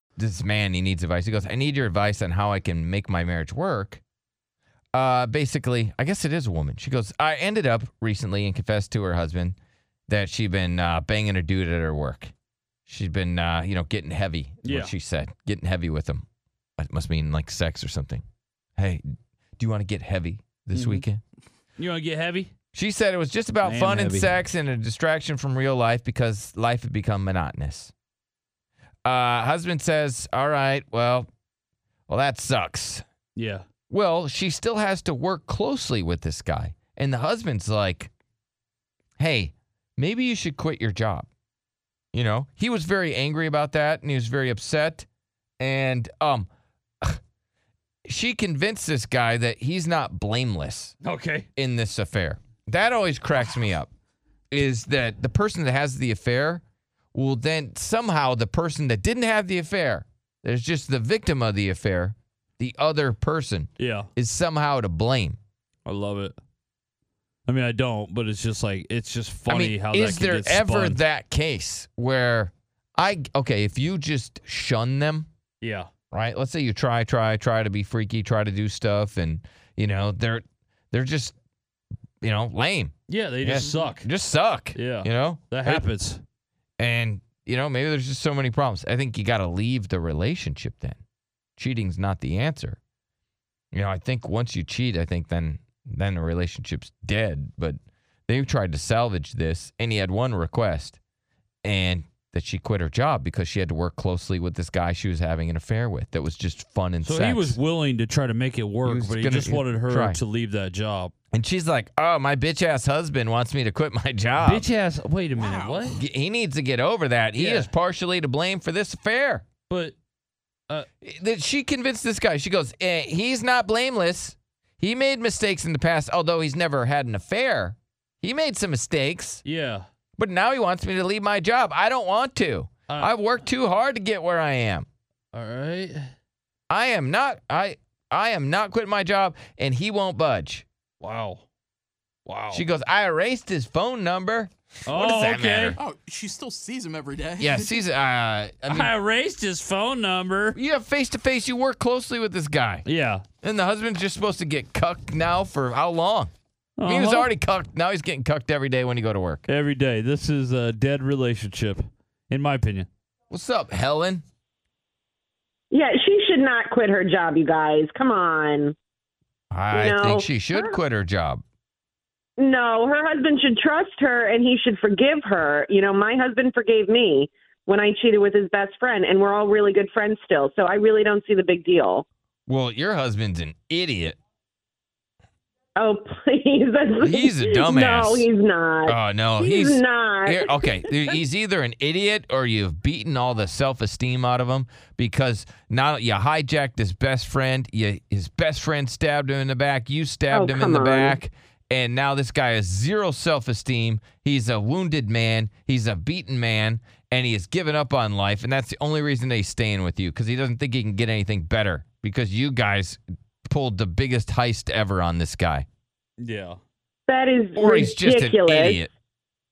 This man, he needs advice. He goes, I need your advice on how I can make my marriage work. Uh, basically, I guess it is a woman. She goes, I ended up recently and confessed to her husband that she'd been uh, banging a dude at her work. She'd been, uh, you know, getting heavy. is Yeah. What she said, getting heavy with him. It must mean like sex or something. Hey, do you want to get heavy this weekend? You want to get heavy? She said it was just about Man fun heavy. and sex and a distraction from real life because life had become monotonous. Uh, husband says, "All right, well, well that sucks." Yeah. Well, she still has to work closely with this guy, and the husband's like, "Hey, maybe you should quit your job." You know, he was very angry about that, and he was very upset, and um, she convinced this guy that he's not blameless Okay. in this affair. That always cracks me up is that the person that has the affair will then somehow the person that didn't have the affair, there's just the victim of the affair, the other person Yeah. is somehow to blame. I love it. I mean, I don't, but it's just like it's just funny I mean, how is that could there get ever spun. that case where I okay, if you just shun them, Yeah. right? Let's say you try, try, try to be freaky, try to do stuff, and you know they're they're just you know lame, Yeah, they Yeah. just suck. just suck. Yeah. you know That They're- happens. And, you know, maybe there's just so many problems. I think you got to leave the relationship then. Cheating's not the answer. You know, I think once you cheat, I think then then the relationship's dead, but they tried to salvage this and he had one request and that she quit her job because she had to work closely with this guy she was having an affair with that was just fun and So sex. he was willing to try to make it work, was but he gonna just wanted her try. to leave that job. and she's like, "Oh, my bitch ass husband wants me to quit my job." Bitch ass. Wait a minute. What? G- He needs to get over that. He Yeah. is partially to blame for this affair. But that she convinced this guy. She goes, eh, he's not blameless. He made mistakes in the past, although he's never had an affair. He made some mistakes, yeah. but now he wants me to leave my job. I don't want to. Uh, I've worked too hard to get where I am. All right. I am not. I I am not quitting my job, and he won't budge. Wow. Wow. She goes, I erased his phone number. oh, does that okay. matter? Oh, she still sees him every day. Yes, he's. Uh, I mean, I erased his phone number. you have face to face. You work closely with this guy, Yeah. and the husband's just supposed to get cucked now for how long? He was Uh-huh. already cucked. Now he's getting cucked every day when you go to work. every day. This is a dead relationship, in my opinion. What's up, Helen? Yeah, she should not quit her job, you guys. Come on. I No. think she should quit her job. No, her husband should trust her and he should forgive her. You know, my husband forgave me when I cheated with his best friend, and we're all really good friends still. So I really don't see the big deal. Well, your husband's an idiot. Oh, please. That's- He's a dumbass. No, he's Oh, not. no. he's, He's, not. here- okay. He's either an idiot or you've beaten all the self esteem out of him because now you hijacked his best friend. You, his best friend stabbed him in the back. You stabbed Oh, him in the come on. back. And now this guy has zero self esteem. He's a wounded man. He's a beaten man. And he has given up on life. And that's the only reason that he's staying with you because he doesn't think he can get anything better because you guys pulled the biggest heist ever on this guy. Yeah. that is Or he's just ridiculous. an idiot.